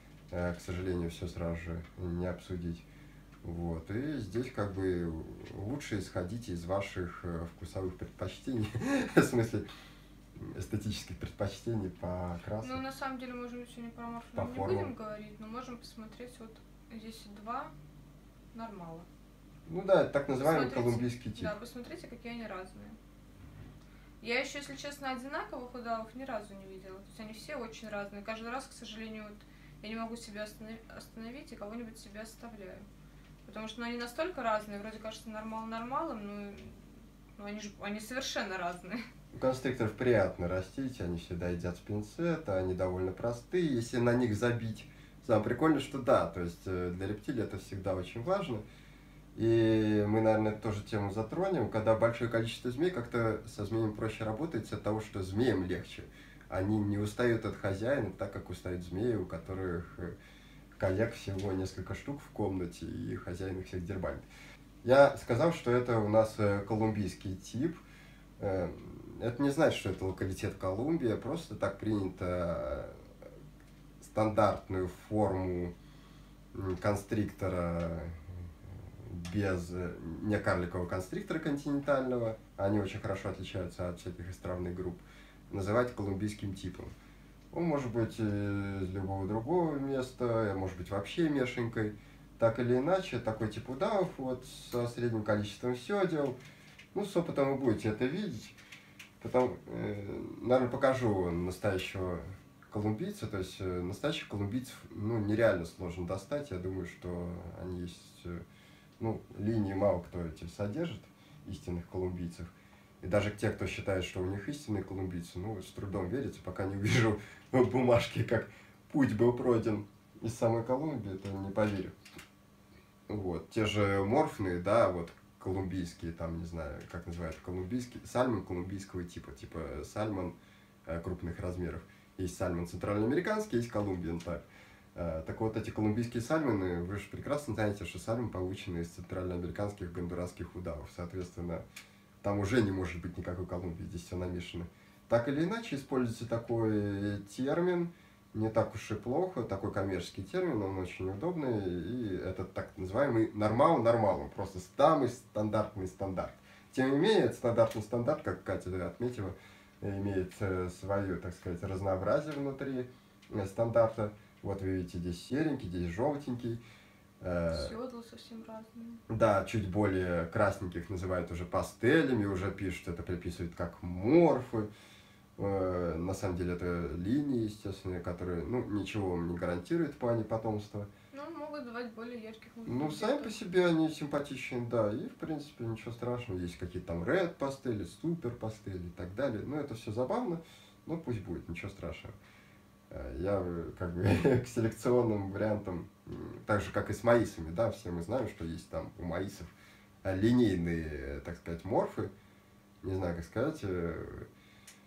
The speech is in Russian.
Э, к сожалению, все сразу же не обсудить. Вот. И здесь как бы лучше исходить из ваших э, вкусовых предпочтений, в смысле эстетических предпочтений по краске. Ну, на самом деле, мы же сегодня про морфину не будем говорить, но можем посмотреть, вот здесь два нормала. Ну да, так называемый посмотрите, колумбийский тип. Да, посмотрите, какие они разные. Я еще, если честно, одинаковых удавов ни разу не видела. То есть они все очень разные. Каждый раз, к сожалению, вот я не могу себя остановить и кого-нибудь себе оставляю. Потому что ну, они настолько разные, вроде кажется нормал нормалом, но, но они же они совершенно разные. У констрикторов приятно растить, они всегда едят с пинцета, они довольно простые, если на них забить. Самое прикольно, что да, то есть э, для рептилий это всегда очень важно. И мы, наверное, тоже тему затронем, когда большое количество змей, как-то со змеями проще работать от того, что змеям легче. Они не устают от хозяина, так как устают змеи, у которых э, коллег всего несколько штук в комнате, и хозяин их всех дербанит. Я сказал, что это у нас э, колумбийский тип. Э, это не значит, что это локалитет Колумбия, просто так принято стандартную форму констриктора без некарликового констриктора континентального, они очень хорошо отличаются от всяких островных групп, называть колумбийским типом. Он может быть из любого другого места, может быть вообще мешенькой. Так или иначе, такой тип удавов вот со средним количеством седел. Ну, с опытом вы будете это видеть. Потом, э, наверное, покажу настоящего колумбийца. То есть э, настоящих колумбийцев ну, нереально сложно достать. Я думаю, что они есть... Ну, линии мало кто эти содержит, истинных колумбийцев. И даже те, кто считает, что у них истинные колумбийцы, ну, с трудом верится, пока не увижу бумажки, как путь был пройден из самой Колумбии, то не поверю. Вот. Те же морфные, да, вот колумбийские, там, не знаю, как называют, колумбийский, сальмон колумбийского типа, типа сальмон э, крупных размеров. Есть сальмон центральноамериканский, есть колумбиан, так. Так вот, эти колумбийские сальмоны, вы же прекрасно знаете, что сальмон получены из центральноамериканских гондурасских удавов. Соответственно, там уже не может быть никакой Колумбии, здесь все намешано. Так или иначе, используйте такой термин, не так уж и плохо, такой коммерческий термин, он очень удобный, и это так называемый нормал нормалом, просто самый стандартный стандарт. Тем не менее, стандартный стандарт, как Катя отметила, имеет э, свое, так сказать, разнообразие внутри э, стандарта. Вот вы видите, здесь серенький, здесь желтенький. Э, Седла совсем разные. Да, чуть более красненьких называют уже пастелями, уже пишут, это приписывают как морфы. Э, на самом деле это линии, естественно, которые, ну, ничего вам не гарантируют в плане потомства. Ну, могут давать более ярких Ну, сами по себе они симпатичные, да, и, в принципе, ничего страшного. Есть какие-то там red пастели, супер пастели и так далее. Ну, это все забавно, но пусть будет, ничего страшного. Э, я как бы к селекционным вариантам, так же как и с маисами, да, все мы знаем, что есть там у маисов э, линейные, так сказать, морфы, не знаю, как сказать, э,